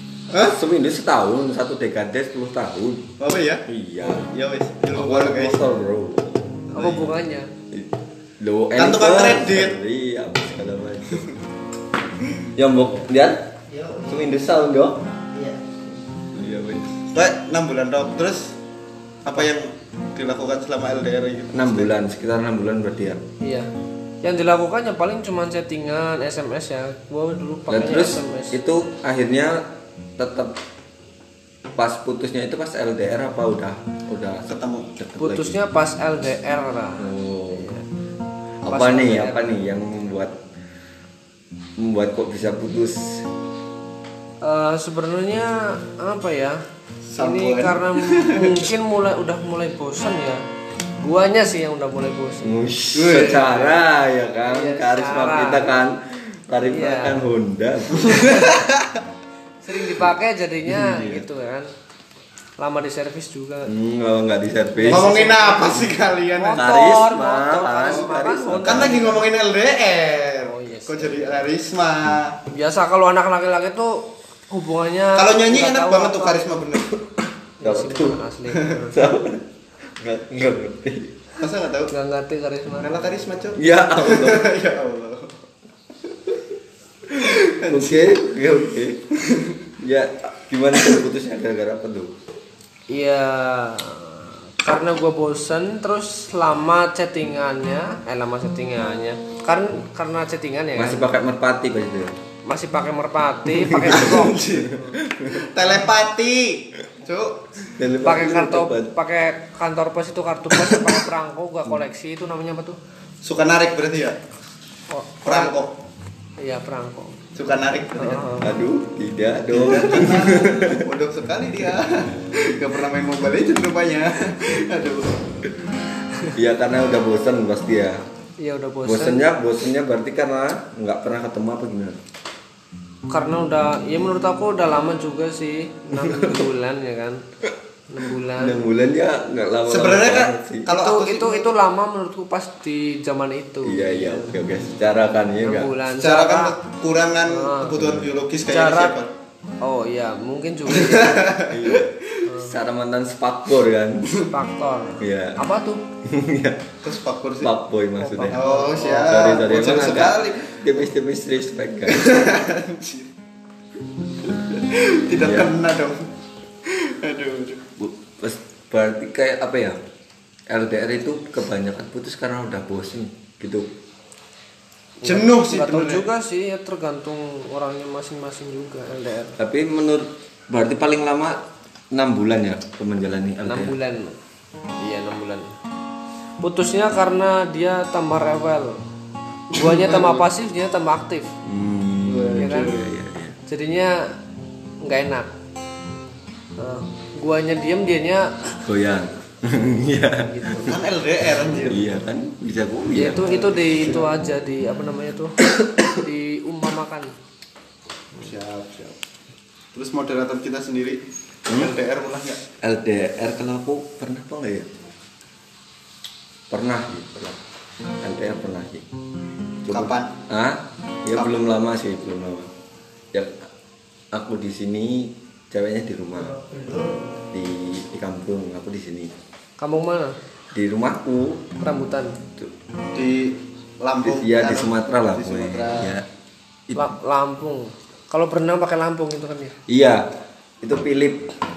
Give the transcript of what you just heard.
Hah? sewindu setahun satu dekade sepuluh tahun Apa ya? iya Ya wes, ilmu aku baru anak guys. motor bro apa hubungannya lo eh, Kan tukang kredit. iya apa segala macam ya mbok lihat sewindu setahun dong iya wes Pak, enam bulan dong. Terus apa yang dilakukan selama LDR gitu? enam bulan sekitar enam bulan berarti ya iya yang dilakukannya paling cuma settingan SMS ya gua dulu Nah, pakainya terus SMS itu akhirnya tetap pas putusnya itu pas LDR apa udah udah Ketemu. deket lagi? putusnya pas LDR lah Oh. Pas Apa nih, LDR. apa nih yang membuat membuat kok bisa putus? Eh, sebenarnya apa ya ini Sambungan. karena m- mungkin mulai udah mulai bosan ya guanya sih yang udah mulai bosan Wush, secara ya kan, Iya, karisma secara. kita kan, karisma Iya. kan Honda. sering dipakai jadinya Hmm, iya. gitu kan lama di servis juga Hmm, kalau nggak di servis. Ngomongin apa sih kalian? Motor, karisma, motor, kan, karisma, karisma. kan. Kan lagi ngomongin LDR. Oh, yes. Kok jadi karisma? biasa kalau anak laki-laki tuh hubungannya Kalau nyanyi nggak enak tahu banget tuh apa. karisma bener. Siapa tuh? Seniman asli Siapa? Nggak nggak ngerti. masa nggak tahu nggak ngerti karisma Nela Karisma cok Ya Allah. ya Allah Oke, oke, oke. Ya, gimana tuh putusnya gara-gara apa tuh? Iya karena gue bosen terus lama chattingannya eh lama chattingannya karena karena chattingan ya kan? Masih pakai merpati pas itu. ya? masih pakai merpati pakai blok telepati cok Telepati pakai kartu telepati. pakai kantor pos itu kartu pos pakai perangko gua koleksi itu namanya apa tuh suka narik berarti ya oh, perangkok iya perangko suka narik berarti ya Heeh. Aduh, tidak dong. bodoh sekali dia gak pernah main mobile legend rupanya aduh Iya karena udah bosan pasti ya. iya udah ya? bosen Bosannya, bosannya berarti karena nggak pernah ketemu apa gimana? karena udah ya menurut aku udah lama juga sih 6 bulan ya kan 6 bulan Enam bulan ya nggak lama. Sebenarnya kan sih. kalau itu aku sih- itu itu lama menurutku pas di zaman itu Iya iya oke oke. Secara kan ya 6 nggak. bulan secara kan kekurangan Ah. kebutuhan biologis kayak jarak siapa oh iya mungkin juga ya, Iya. Secara mantan spakbor kan. faktor Iya. apa tuh Iya. terus pakur sih Fuckboy maksudnya. Oh, siap. Sorry sorry emang Bocor agak sekali. tipis-tipis respect kan. tidak Iya. kena dong aduh aduh. Bu, pes- berarti kayak apa ya? LDR itu kebanyakan putus karena udah bosen gitu. jenuh sih nggak tahu benernya juga sih ya tergantung orangnya masing-masing juga LDR Tapi menurut berarti paling lama 6 bulan ya menjalani LDR. 6 bulan iya 6 bulan putusnya karena dia tambah rewel guanya tambah pasif dia tambah aktif Hmm, ya kan iya, iya, iya. jadinya nggak enak Nah, guanya diem dianya Goyang. Iya. kan LDR anjir Iya kan bisa ya goyang. Gitu. itu itu di itu aja di apa namanya tuh diumpamakan siap siap terus moderator kita sendiri Hmm? LDR pernah nggak LDR kalau aku pernah apa enggak ya? Pernah sih, pernah. LDR pernah sih. Kapan? Ah? Ya Kapan? belum lama sih, belum lama. Ya aku di sini, ceweknya di rumah. Di di kampung, aku di sini. kampung mana Di rumahku. rambutan Tuh. di Lampung Di- ya di kan? Sumatera lah di gue. Sumatera Ya. It- La- Lampung kalau berenang pakai Lampung itu kan ya iya. Itu Philip.